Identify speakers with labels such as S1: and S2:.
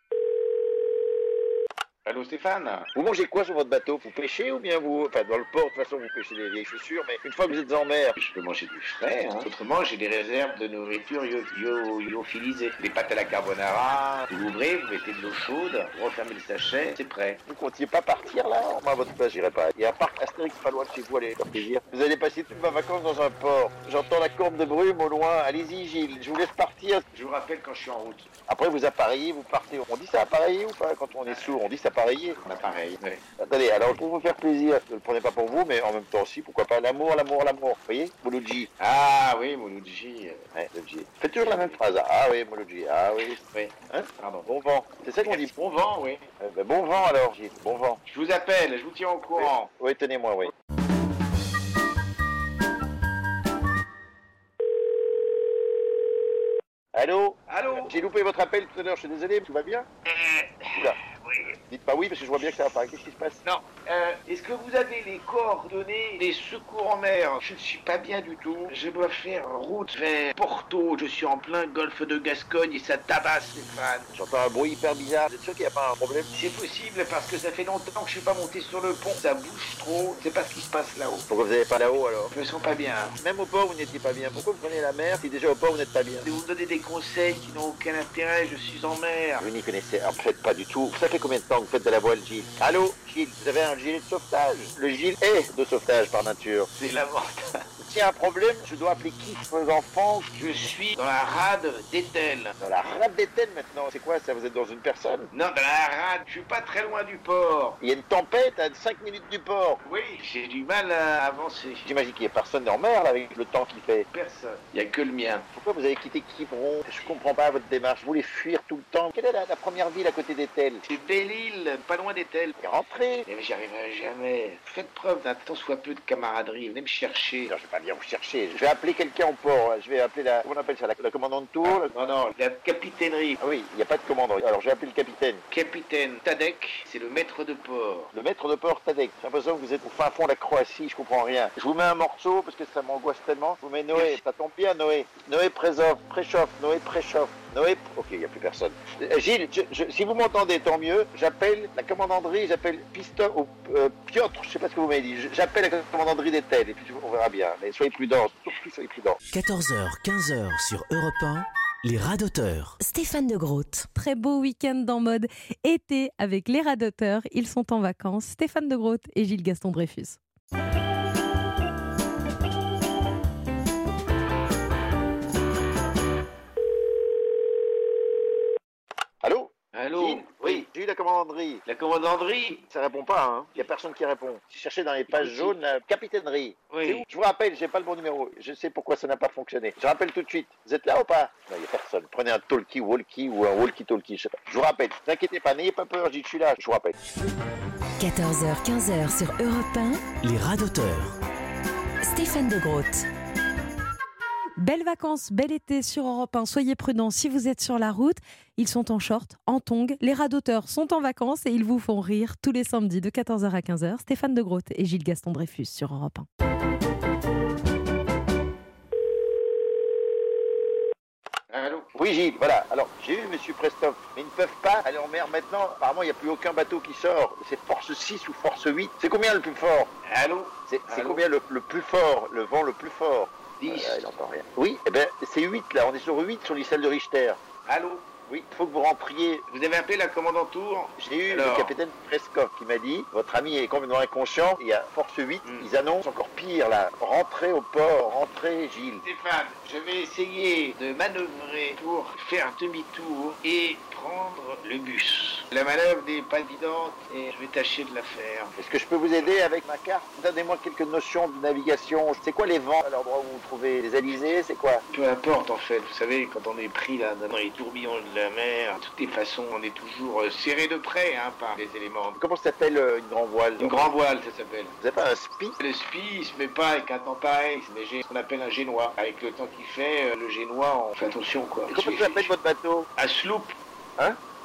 S1: allô Stéphane
S2: Vous mangez quoi sur votre bateau Vous pêchez ou bien vous... Enfin, dans le port, de toute façon, vous pêchez des vieilles chaussures, mais une fois que vous êtes en mer...
S1: Je peux manger du frais, hein. Autrement, j'ai des réserves de nourriture yo- yo- lyophilisée. Des pâtes à la carbonara, vous l'ouvrez, vous mettez de l'eau chaude, vous refermez le sachet, c'est prêt.
S2: Vous comptiez pas partir là Moi, à votre place, j'irai pas. Il y a un parc Astérix pas loin de chez vous, allez, faire plaisir. Vous allez passer toutes vos vacances dans un port. J'entends la corne de brume au loin. Allez-y, Gilles, je vous laisse partir.
S1: Je vous rappelle quand je suis en route,
S2: Après, vous appareillez, vous partez. On dit ça appareiller ou pas Quand on est sourd, on dit s'appareiller.
S1: mon appareil. Ouais.
S2: Attendez, alors pour vous faire plaisir, ne le prenez pas pour vous, mais en même temps aussi, pourquoi pas l'amour, l'amour, l'amour. Vous voyez Mouloudji.
S1: Ah oui, Mouloudji. euh,
S2: Ouais, Mouloudji. Faites toujours la même phrase. Ah oui, Mouloudji. Ah oui.
S1: Oui,
S2: Hein
S1: pardon.
S2: Bon vent. C'est ça qu'on dit.
S1: Bon vent, oui.
S2: Eh ben, bon vent alors, Gilles. Bon vent.
S1: Je vous appelle, je vous tiens au courant.
S2: Oui, tenez-moi, oui. Allô
S1: Allô
S2: J'ai loupé votre appel tout à l'heure, je suis désolé, tout va bien
S1: Euh,
S2: Oula. Dites pas oui parce que je vois bien que ça va pas. Qu'est-ce qui se passe
S1: Non, euh, est-ce que vous avez les coordonnées des secours en mer Je ne suis pas bien du tout. Je dois faire route vers Porto. Je suis en plein golfe de Gascogne et ça tabasse les fans.
S2: J'entends un bruit hyper bizarre. Vous êtes sûr qu'il n'y a pas un problème
S1: C'est possible parce que ça fait longtemps que je suis pas monté sur le pont. Ça bouge trop. C'est pas ce qui se passe là-haut.
S2: Pourquoi vous n'allez pas là-haut alors
S1: Je me sens pas bien.
S2: Même au port, vous n'étiez pas bien. Pourquoi vous prenez la mer si déjà au port, vous n'êtes pas bien
S1: Si vous me donnez des conseils qui n'ont aucun intérêt, je suis en mer.
S2: Vous n'y connaissez en fait pas du tout. Ça fait combien de temps que vous faites de la voile, Gilles Allô, Gilles, vous avez un gilet de sauvetage. Le gilet est de sauvetage par nature.
S1: C'est l'avantage.
S2: S'il y a un problème, je dois appeler qui Vos enfants
S1: Je suis dans la rade d'Etel.
S2: Dans la rade d'Étel maintenant. C'est quoi ça Vous êtes dans une personne
S1: Non, dans la rade, je suis pas très loin du port.
S2: Il y a une tempête à 5 minutes du port.
S1: Oui, j'ai du mal à avancer.
S2: J'imagine qu'il n'y a personne en mer là, avec le temps qu'il fait.
S1: Personne. Il n'y a que le mien.
S2: Pourquoi vous avez quitté Quiberon Je comprends pas votre démarche. Vous voulez fuir tout le temps. Quelle est la, la première ville à côté d'Étel
S1: C'est Belle-Île, pas loin Eh, d'Etel.
S2: Et rentrez
S1: Mais j'y arriverai jamais. Faites preuve d'un tant soit peu de camaraderie. Venez me chercher.
S2: Alors, je vais pas vient vous chercher. Je vais appeler quelqu'un au port. Je vais appeler la. Comment on appelle ça La, la commandante de tour
S1: Non,
S2: la-
S1: non, la capitainerie. Oh,
S2: Ah oui, il n'y a pas de commandant. Alors j'ai appelé le capitaine.
S1: Capitaine Tadek, c'est le maître de port.
S2: Le maître de port Tadek. J'ai l'impression que vous êtes au fin fond de la Croatie, je comprends rien. Je vous mets un morceau parce que ça m'angoisse tellement. Je vous mets Noé, ça tombe bien Noé. Noé Présov, Préchoff, Noé Préchoff. Noé, ok, il n'y a plus personne. Euh, Gilles, je- je- si vous m'entendez, tant mieux. J'appelle la commandanterie, j'appelle Piston ou euh, Piotr, je sais pas ce que vous m'avez dit. Je- J'appelle la commandanterie des tels et puis on verra bien. Mais soyez prudents, surtout soyez prudents.
S3: 14h, 15h sur Europe 1, les rats d'auteur.
S4: Stéphane de Groot.
S5: Très beau week-end en mode été avec les rats d'auteur. Ils sont en vacances. Stéphane de Groot et Gilles Gaston Dreyfus.
S2: Allô
S1: Allô
S2: Gilles Oui, j'ai eu la commandanterie.
S1: La commandanterie
S2: Ça répond pas, hein. Il n'y a personne qui répond. J'ai cherché dans les pages
S1: Écoute,
S2: jaunes la capitainerie. C'est où
S1: Oui.
S2: Je vous rappelle, j'ai pas le bon numéro. Je sais pourquoi ça n'a pas fonctionné. Je rappelle tout de suite. Vous êtes là ou pas Non, il n'y a personne. Prenez un talkie-walkie ou un walkie-talkie, je sais pas. Je vous rappelle. Ne inquiétez pas, n'ayez pas peur, je dis, je suis là. Je vous rappelle.
S4: 14h, 15h sur Europe
S3: Les rats d'auteur.
S4: 1, Stéphane de Groot.
S5: Belles vacances, bel été sur Europe 1. Soyez prudents si vous êtes sur la route. Ils sont en short, en tongs. Les rats d'auteur sont en vacances et ils vous font rire tous les samedis de 14h à 15h. Stéphane de Groot et Gilles Gaston Dreyfus sur Europe 1.
S1: Allô
S2: Oui, Gilles, voilà. Alors, j'ai eu Monsieur Prestov, mais ils ne peuvent pas aller en mer maintenant. Apparemment, il n'y a plus aucun bateau qui sort. C'est force 6 ou force 8. C'est combien le plus fort
S1: Allô
S2: C'est c'est
S1: Allô
S2: combien le, le plus fort Le vent le plus fort
S1: 10.
S2: Euh, il n'entend rien. Oui, eh ben, c'est 8 là. On est sur 8 sur l'île de Richter.
S1: Allô
S2: Oui, il faut que vous rentriez
S1: Vous avez appelé la commandantour
S2: J'ai eu
S1: Alors.
S2: le capitaine Fresco qui m'a dit Votre ami est complètement inconscient, il y a force 8,
S1: Mm.
S2: ils annoncent encore pire là. Rentrez au port, rentrez Gilles.
S1: Stéphane, je vais essayer de manœuvrer pour faire demi-tour et prendre le bus. La manœuvre n'est pas évidente et je vais tâcher de la faire.
S2: Est-ce que je peux vous aider avec ma carte Donnez-moi quelques notions de navigation. C'est quoi les vents à l'endroit où vous trouvez les alizés C'est quoi
S1: Peu importe en fait, vous savez, quand on est pris là dans les tourbillons de la mer, de toutes les façons, on est toujours euh, serré de près hein, par les éléments.
S2: Comment ça s'appelle euh, une grand voile
S1: Une grand voile, ça s'appelle.
S2: Vous n'avez pas un spi
S1: Le spi, il se met pas avec un temps pareil, mais j'ai ce qu'on appelle un génois. Avec le temps qu'il fait, euh, le génois, on fait attention quoi.
S2: Et Comment ça s'appelle votre bateau
S1: Un sloop.
S2: Hein